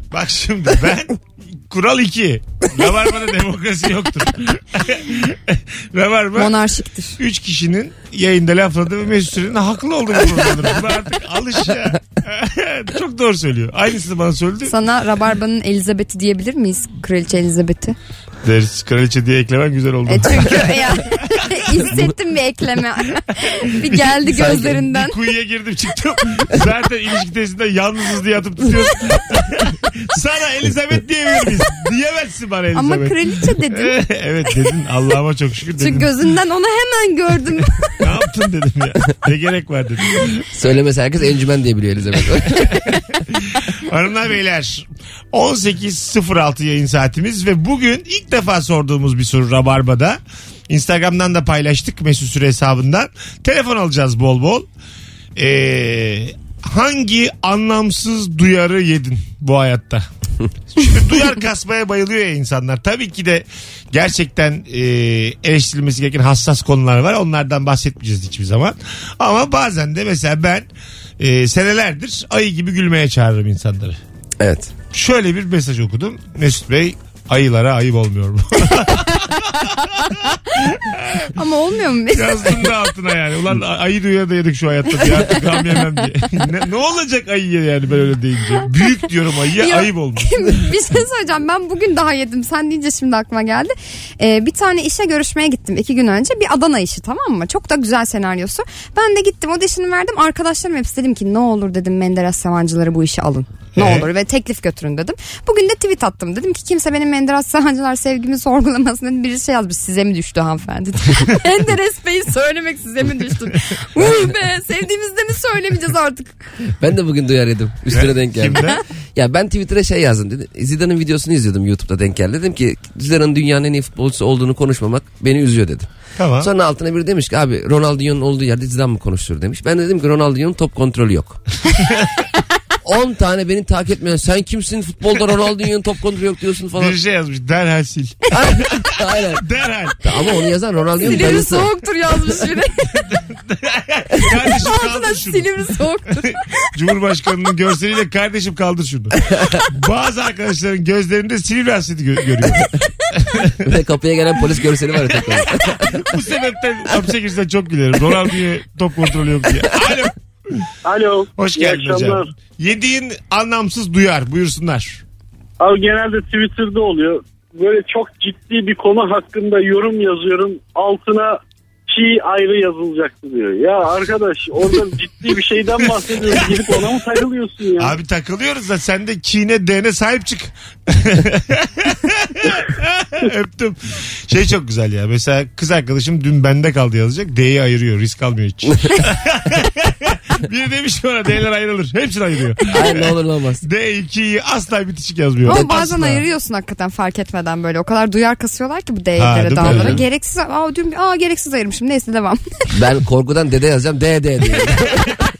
Bak şimdi ben kural 2. Rabarba'da demokrasi yoktur. Rabarba Monarşiktir. Üç kişinin yayında lafladığı ve Mesut Süren'in haklı olduğunu vurguladım. Buna artık alış ya. Çok doğru söylüyor. Aynısını bana söyledi. Sana Rabarba'nın Elizabeth'i diyebilir miyiz? Kraliçe Elizabeth'i. Deriz kraliçe diye eklemen güzel oldu. E çünkü ya hissettim bir ekleme. bir geldi Sanki- gözlerinden. Kuyuya girdim çıktım. Zaten ilişki testinde yalnızız diye atıp tutuyorsun. Sana Elizabeth diyebilir miyiz? Diyemezsin bana Elizabeth. Ama kraliçe dedin. evet dedin Allah'ıma çok şükür Çünkü dedim. gözünden onu hemen gördüm. Ne yaptın dedim ya. Ne gerek var dedim. Söylemesi herkes encümen diye biliyor Elizabeth. Hanımlar beyler 18.06 yayın saatimiz ve bugün ilk defa sorduğumuz bir soru Rabarba'da. Instagram'dan da paylaştık Mesut Süre hesabından. Telefon alacağız bol bol. Ee, hangi anlamsız duyarı yedin bu hayatta? Şimdi duyar kasmaya bayılıyor ya insanlar. Tabii ki de gerçekten e, eleştirilmesi gereken hassas konular var. Onlardan bahsetmeyeceğiz hiçbir zaman. Ama bazen de mesela ben e, senelerdir ayı gibi gülmeye çağırırım insanları. evet. Şöyle bir mesaj okudum. Mesut Bey ayılara ayıp olmuyor mu? Ama olmuyor mu? Yazdım da altına yani. Ulan ayı duya da yedik şu hayatta diye artık gam yemem diye. ne, ne olacak ayıya yani ben öyle deyince. Büyük diyorum ayıya Yok. ayıp olmuş. bir şey söyleyeceğim. Ben bugün daha yedim. Sen deyince şimdi aklıma geldi. Ee, bir tane işe görüşmeye gittim iki gün önce. Bir Adana işi tamam mı? Çok da güzel senaryosu. Ben de gittim audition'ı verdim. Arkadaşlarım hepsi dedim ki ne olur dedim Menderes Savancıları bu işi alın. Ne Ee? olur ve teklif götürün dedim. Bugün de tweet attım. Dedim ki kimse benim Menderes Savancılar sevgimi sorgulamasın dedim. Birisi şey yazmış size mi düştü hanımefendi? Menderes Bey'i söylemek size mi düştü? Uy be sevdiğimizde mi söylemeyeceğiz artık? Ben de bugün duyar yedim. Üstüne denk geldi. Kimden? Ya ben Twitter'a şey yazdım dedi. Zidane'ın videosunu izliyordum YouTube'da denk geldi. Dedim ki Zidane'ın dünyanın en iyi futbolcusu olduğunu konuşmamak beni üzüyor dedim. Tamam. Sonra altına biri demiş ki abi Ronaldinho'nun olduğu yerde Zidane mı konuşur demiş. Ben de dedim ki Ronaldinho'nun top kontrolü yok. 10 tane beni takip etmeyen sen kimsin futbolda Ronaldinho'nun top kontrolü yok diyorsun falan. Bir şey yazmış derhal sil. Aynen. Derhal. Ama onu yazan Ronaldinho'nun Silivri dayısı. soğuktur yazmış biri. Kardeşim Altına kaldır şunu. silivri soğuktur. Cumhurbaşkanının görseliyle kardeşim kaldır şunu. Bazı arkadaşların gözlerinde sinir hasreti gö- görüyorum. Ve kapıya gelen polis görseli var ya tekrar. Bu sebepten hapse girsen çok gülerim. Ronaldinho top kontrolü yok diye. Alo. Alo. Hoş iyi geldin hocam. akşamlar. Yediğin anlamsız duyar buyursunlar. Abi genelde Twitter'da oluyor. Böyle çok ciddi bir konu hakkında yorum yazıyorum. Altına ki ayrı yazılacaktı diyor. Ya arkadaş orada ciddi bir şeyden bahsediyoruz. Gidip ona mı takılıyorsun ya? Abi takılıyoruz da sen de kine dene sahip çık. Öptüm. Şey çok güzel ya. Mesela kız arkadaşım dün bende kaldı yazacak. D'yi ayırıyor. Risk almıyor hiç. Biri demiş ki ona D'ler ayrılır. Hepsini ayırıyor. Ay ne olur ne olmaz. D2'yi asla bitişik yazmıyor. Ama bazen Asla. ayırıyorsun hakikaten fark etmeden böyle. O kadar duyar kasıyorlar ki bu Ha, değil mi? D'lere dağlara. Evet. Gereksiz. Aa, dün, aa gereksiz ayırmışım. Neyse devam. Ben korkudan dede yazacağım D D diye.